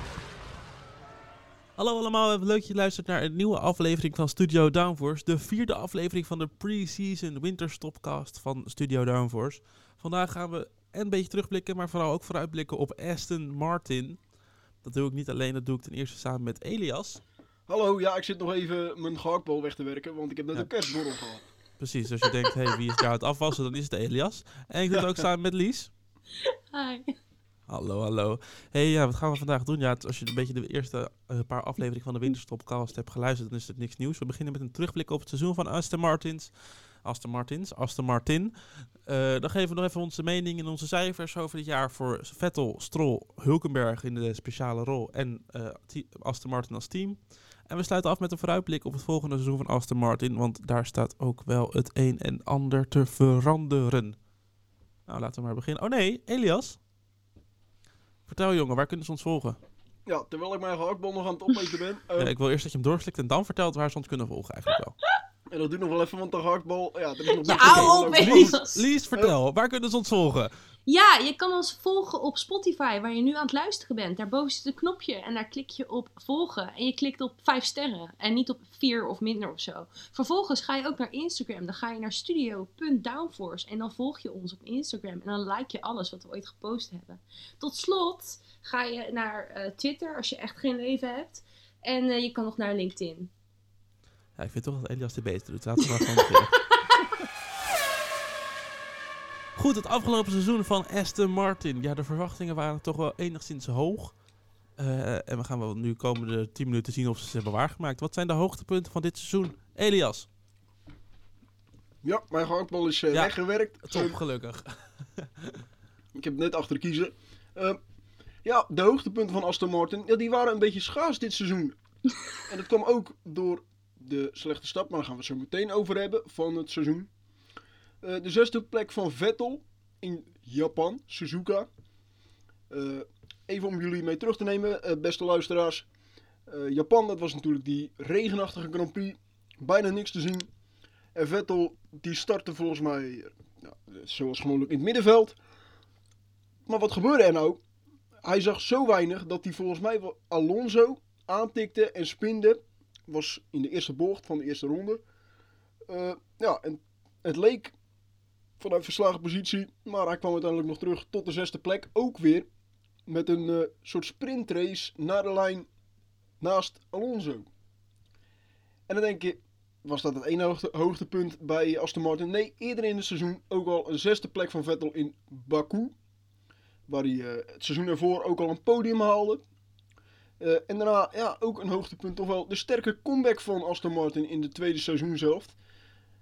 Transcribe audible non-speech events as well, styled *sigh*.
Hallo allemaal, leuk dat je luistert naar een nieuwe aflevering van Studio Downforce. De vierde aflevering van de pre-season winterstopcast van Studio Downforce. Vandaag gaan we een beetje terugblikken, maar vooral ook vooruitblikken op Aston Martin. Dat doe ik niet alleen, dat doe ik ten eerste samen met Elias. Hallo, ja, ik zit nog even mijn gehaktbal weg te werken, want ik heb net Ja. een kerstborrel gehad. Precies, als je denkt, hey, wie is daar aan het afwassen, dan is het Elias. En ik doe het ook samen met Lies. Hi. Hallo, hallo. hey, ja, wat gaan we vandaag doen? Ja, als je een beetje de eerste eh, paar afleveringen van de Winterstopcast hebt geluisterd, dan is het niks nieuws. We beginnen met een terugblik op het seizoen van Aston Martins. Aston Martins, Aston Martin. Eh, dan geven we nog even onze mening en onze cijfers over dit jaar voor Vettel, Stroll, Hulkenberg in de speciale rol en eh, te- Aston Martin als team. En we sluiten af met een vooruitblik op het volgende seizoen van Aston Martin, want daar staat ook wel het een en ander te veranderen. Nou, laten we maar beginnen. Oh nee, Elias. Vertel jongen, waar kunnen ze ons volgen? Ja, terwijl ik mijn gehaktbal nog aan het opeten ben. *laughs* eh, Ja, ik wil eerst dat je hem doorslikt en dan vertelt waar ze ons kunnen volgen eigenlijk wel. *laughs* En dat doe nog wel even, want de gehaktbal, ja, er is nog Ja, niet. Elias. Lies, Lies, vertel, waar kunnen ze ons volgen? Ja, je kan ons volgen op Spotify, waar je nu aan het luisteren bent. Daarboven zit een knopje en daar klik je op volgen. En je klikt op 5 sterren en niet op 4 of minder of zo. Vervolgens ga je ook naar Instagram. Dan ga je naar studio.downforce en dan volg je ons op Instagram. En dan like je alles wat we ooit gepost hebben. Tot slot ga je naar eh, Twitter als je echt geen leven hebt. En eh, je kan nog naar LinkedIn. Ja, ik vind toch dat Elias dit beter doet. Laten we maar gewoon. *laughs* Goed, het afgelopen seizoen van Aston Martin. Ja, de verwachtingen waren toch wel enigszins hoog. Eh, en we gaan wel nu komende 10 minuten zien of ze ze hebben waargemaakt. Wat zijn de hoogtepunten van dit seizoen? Elias, Ja, mijn gehaktbal is eh, Ja. weggewerkt. top gelukkig. *laughs* Ik heb het net achter. Eh, ja, de hoogtepunten van Aston Martin, ja, die waren een beetje schaars dit seizoen. *laughs* en dat kwam ook door de slechte stap, maar daar gaan we het zo meteen over hebben, van het seizoen. Eh, de zesde plek van Vettel in Japan, Suzuka. Eh, even om jullie mee terug te nemen, eh, beste luisteraars. Japan, dat was natuurlijk die regenachtige Grand Prix. Bijna niks te zien. En Vettel, die startte volgens mij, ja, zoals gewoonlijk in het middenveld. Maar wat gebeurde er nou? Hij zag zo weinig dat hij volgens mij Alonso aantikte en spinde. Was in de eerste bocht van de eerste ronde. Ja, en het leek vanuit verslagen positie. Maar hij kwam uiteindelijk nog terug tot de zesde plek. Ook weer met een eh, soort sprintrace naar de lijn naast Alonso. En dan denk je, was dat het ene hoogte- hoogtepunt bij Aston Martin? Nee, eerder in het seizoen ook al een zesde plek van Vettel in Baku. Waar hij eh, het seizoen ervoor ook al een podium haalde. Eh, en daarna ja, ook een hoogtepunt, toch wel de sterke comeback van Aston Martin in de tweede seizoen zelf.